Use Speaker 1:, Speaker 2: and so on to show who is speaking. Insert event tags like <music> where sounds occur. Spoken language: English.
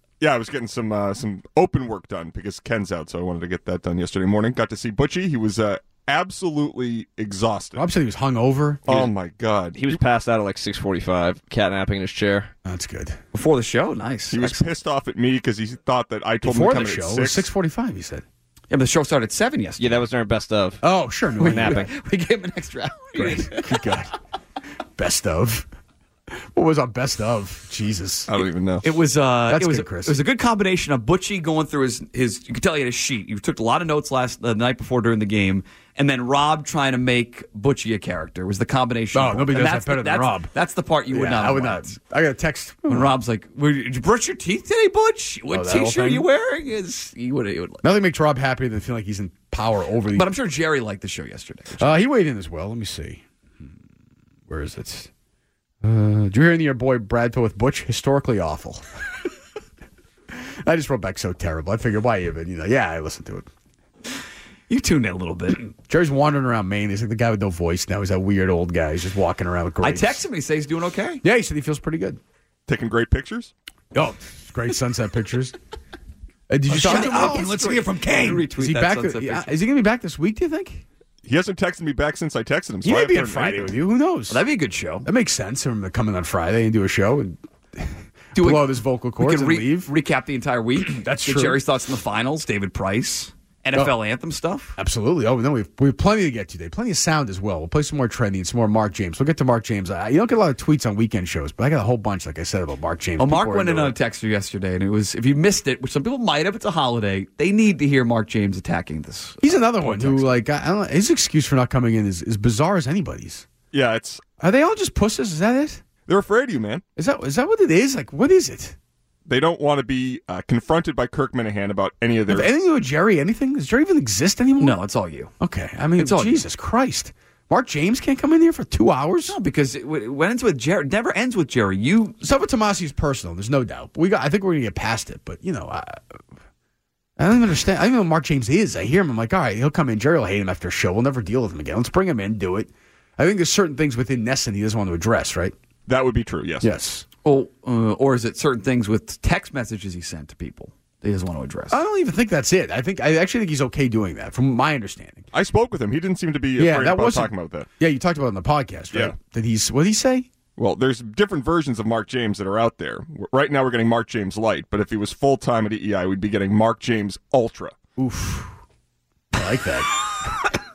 Speaker 1: Yeah, I was getting some uh, some open work done because Ken's out, so I wanted to get that done yesterday morning. Got to see Butchie. He was uh, absolutely exhausted.
Speaker 2: Rob said he was hungover.
Speaker 1: Oh my god,
Speaker 3: He was passed out at like 6:45, catnapping in his chair.
Speaker 2: That's good.
Speaker 4: Before the show, nice.
Speaker 1: He was pissed off at me because he thought that I told
Speaker 2: Before
Speaker 1: him
Speaker 2: the
Speaker 1: to come in
Speaker 2: show,
Speaker 1: at
Speaker 2: it was
Speaker 1: six.
Speaker 2: six forty-five. You said.
Speaker 4: Yeah, but the show started at seven yesterday.
Speaker 3: Yeah, that was during best of.
Speaker 2: Oh, sure.
Speaker 3: we were napping.
Speaker 4: <laughs> We gave him an extra hour.
Speaker 2: <laughs> Great. Good God. Best of. What was on best of? Jesus.
Speaker 4: Oh,
Speaker 1: I don't even know.
Speaker 4: It was uh,
Speaker 2: That's
Speaker 4: it was
Speaker 2: good,
Speaker 4: a,
Speaker 2: Chris.
Speaker 4: It was a good combination of Butchie going through his his. You could tell he had a sheet. You took a lot of notes last the night before during the game, and then Rob trying to make Butchie a character was the combination.
Speaker 2: Oh,
Speaker 4: of both.
Speaker 2: nobody
Speaker 4: And
Speaker 2: does
Speaker 4: that's
Speaker 2: that better
Speaker 4: the,
Speaker 2: than
Speaker 4: that's-
Speaker 2: Rob.
Speaker 4: That's the part you would
Speaker 2: Yeah,
Speaker 4: not.
Speaker 2: I would
Speaker 4: want.
Speaker 2: not. I got a text
Speaker 4: When Rob's like, "Were- "Did you brush your teeth today, Butch? What
Speaker 2: Oh, that whole
Speaker 4: t-shirt are
Speaker 2: thing?
Speaker 4: you wearing?" Is he would he would.
Speaker 2: Nothing makes Rob happier than feeling like he's in power over the.
Speaker 4: But I'm sure Jerry liked the show yesterday.
Speaker 2: Uh, he weighed in as well. Let me see. Hmm, Where is it? Uh, do you hear any of your boy Brad Pitt with Butch? Historically awful. <laughs> I just wrote back so terrible. I figured, why even? You know, yeah, I listened to it.
Speaker 4: You tuned in a little bit.
Speaker 2: Jerry's wandering around Maine. He's like the guy with no voice now. He's that weird old guy. He's just walking around with
Speaker 4: I
Speaker 2: grapes.
Speaker 4: text him. and He says he's doing okay.
Speaker 2: Yeah, he said he feels pretty good.
Speaker 1: Taking great pictures.
Speaker 2: Oh, great sunset pictures. Uh, did you
Speaker 1: Oh,
Speaker 2: talk
Speaker 1: shut
Speaker 2: to him?
Speaker 1: up and let's hear from Kane. Retweet
Speaker 2: Is he
Speaker 1: that
Speaker 2: back?
Speaker 1: sunset
Speaker 2: yeah,
Speaker 1: picture.
Speaker 2: is he going to be back this week? Do you think?
Speaker 1: He hasn't texted me back since I texted him. So
Speaker 2: He
Speaker 1: I
Speaker 2: may be
Speaker 1: haven't heard
Speaker 2: on Friday
Speaker 1: anything.
Speaker 2: with you. Who knows?
Speaker 4: that'd be a good show.
Speaker 2: That makes sense for him to come in on Friday and do a show and
Speaker 4: <laughs> Do
Speaker 2: blow
Speaker 4: it-
Speaker 2: his vocal
Speaker 4: we
Speaker 2: cords
Speaker 4: can
Speaker 2: and
Speaker 4: re-
Speaker 2: leave.
Speaker 4: recap the entire week.
Speaker 2: <clears throat> That's
Speaker 4: Get
Speaker 2: true. Oh.
Speaker 4: Jerry's thoughts in the finals. David Price, NFL anthem stuff.
Speaker 2: Absolutely. Oh, no, we've we've plenty to get to today. Plenty of sound as well. We'll play some more trending, some more Mark James. We'll get to Mark James. I, you don't get a lot of tweets on weekend shows, but I got a whole bunch, like I said, about Mark James.
Speaker 4: Oh, Mark
Speaker 2: People are
Speaker 4: went in
Speaker 2: into
Speaker 4: on
Speaker 2: it.
Speaker 4: a texter yesterday, and it was if you missed it, which some people might have. It's a holiday. They need to hear Mark James attacking this.
Speaker 2: He's another one who, like, I, I don't know, his excuse for not coming in is as bizarre as anybody's.
Speaker 1: Yeah, it's
Speaker 2: Are they all just pusses? Is that it?
Speaker 1: they're afraid of you, man.
Speaker 2: Is that is that what it is? Like, what is it?
Speaker 1: They don't want to be uh, confronted by Kirk Minahan about any of
Speaker 2: Have
Speaker 1: their.
Speaker 2: anything to do with Jerry? Anything? Does Jerry even exist anymore?
Speaker 4: No, it's all you.
Speaker 2: Okay. I mean,
Speaker 4: It's all you.
Speaker 2: Jesus Christ. Mark James can't come in here for two hours.
Speaker 4: No, because it, w- it ends with Jerry. it Never ends with Jerry. You
Speaker 2: Stuff with Tomasi is personal. There's no doubt. We got. I think we're gonna get past it. But you know, I, I don't even understand. I don't even know who Mark James is. I hear him. I'm like, all right, he'll come in. Jerry will hate him after a show. We'll never deal with him again. Let's bring him in. Do it. I think there's certain things within Nesson he doesn't want to address. Right.
Speaker 1: that would be true. Yes.
Speaker 2: Yes.
Speaker 4: oh, uh, or is it certain things with text messages he sent to people? That he doesn't want to address.
Speaker 2: I don't even think that's it. I think I actually think he's okay doing that, from my understanding.
Speaker 1: I spoke with him. He didn't seem to be
Speaker 2: Yeah,
Speaker 1: afraid
Speaker 2: that
Speaker 1: about
Speaker 2: wasn't-
Speaker 1: talking about that.
Speaker 2: Yeah, you talked about it on the podcast, right?
Speaker 1: Yeah.
Speaker 2: Did he? What did he say?
Speaker 1: Well, there's different versions of Mark James that are out there. W- Right now, we're getting Mark James Light, but if he was full time at EEI, we'd be getting Mark James Ultra.
Speaker 2: Oof. I like that.
Speaker 4: <laughs>